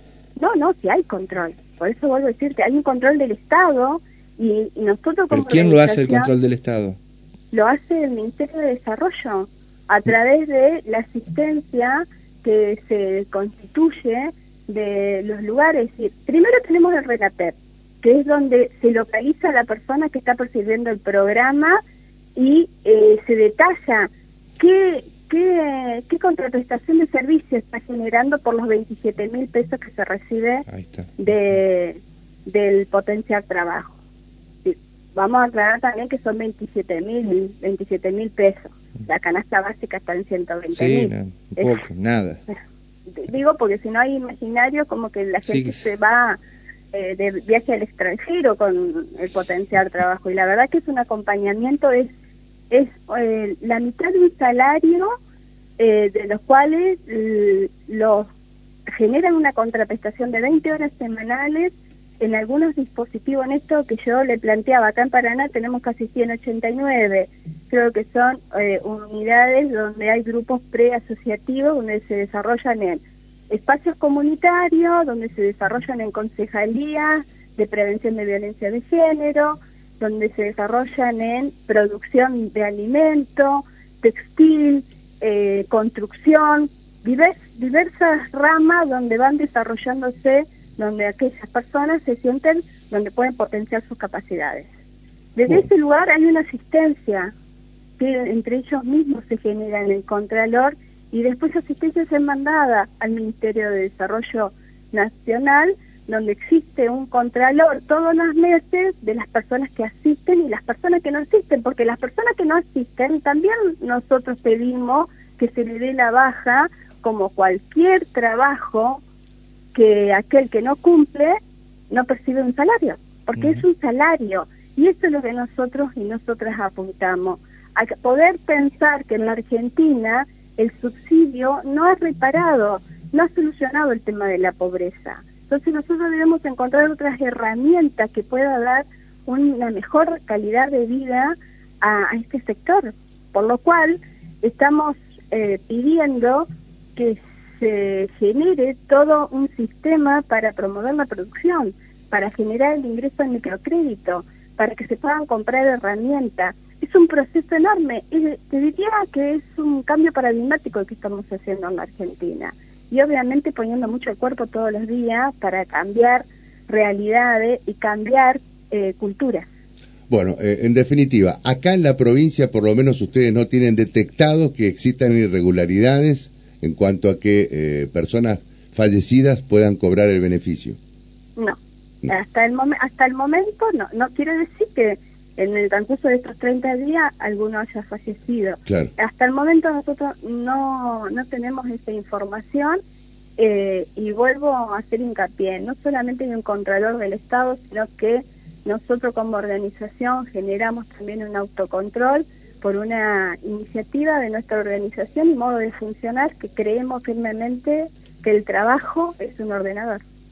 No, no, sí hay control. Por eso vuelvo a decirte, hay un control del Estado y, nosotros como ¿Pero quién lo hace el control del Estado? Lo hace el Ministerio de Desarrollo a través de la asistencia que se constituye de los lugares. primero tenemos el RENAPER, que es donde se localiza la persona que está percibiendo el programa y eh, se detalla qué, qué, qué contraprestación de servicio está generando por los 27 mil pesos que se recibe de, del potencial trabajo. Vamos a aclarar también que son 27 mil 27 mil pesos. La canasta básica está en 120 mil. nada digo porque si no hay imaginario como que la gente se va eh, de viaje al extranjero con el potencial trabajo. Y la verdad que es un acompañamiento es es eh, la mitad de un salario eh, de los cuales los generan una contraprestación de 20 horas semanales en algunos dispositivos. En esto que yo le planteaba acá en Paraná tenemos casi 189 creo que son eh, unidades donde hay grupos preasociativos donde se desarrollan en espacios comunitarios, donde se desarrollan en concejalías de prevención de violencia de género, donde se desarrollan en producción de alimento, textil, eh, construcción, diversas ramas donde van desarrollándose, donde aquellas personas se sienten, donde pueden potenciar sus capacidades. Desde ese lugar hay una asistencia que entre ellos mismos se genera en el Contralor y después asistencia es mandada al Ministerio de Desarrollo Nacional, donde existe un contralor todos los meses de las personas que asisten y las personas que no asisten, porque las personas que no asisten también nosotros pedimos que se le dé la baja como cualquier trabajo que aquel que no cumple no percibe un salario, porque es un salario y eso es lo que nosotros y nosotras apuntamos, a poder pensar que en la Argentina el subsidio no ha reparado, no ha solucionado el tema de la pobreza. Entonces nosotros debemos encontrar otras herramientas que puedan dar una mejor calidad de vida a, este sector, por lo cual estamos eh, pidiendo que se genere todo un sistema para promover la producción, para generar el ingreso al microcrédito, para que se puedan comprar herramientas. Es un proceso enorme te diría que es un cambio paradigmático que estamos haciendo en la Argentina. Y obviamente poniendo mucho el cuerpo todos los días para cambiar realidades y cambiar eh, culturas. Bueno, eh, en definitiva, acá en la provincia por lo menos ustedes no tienen detectado que existan irregularidades en cuanto a que eh, personas fallecidas puedan cobrar el beneficio. No, hasta el, hasta el momento no. No quiero decir que en el transcurso de estos 30 días alguno haya fallecido. Hasta el momento nosotros no, no tenemos esa información eh, y vuelvo a hacer hincapié, no solamente hay un contralor del Estado, sino que nosotros como organización generamos también un autocontrol por una iniciativa de nuestra organización y modo de funcionar que creemos firmemente que el trabajo es un ordenador.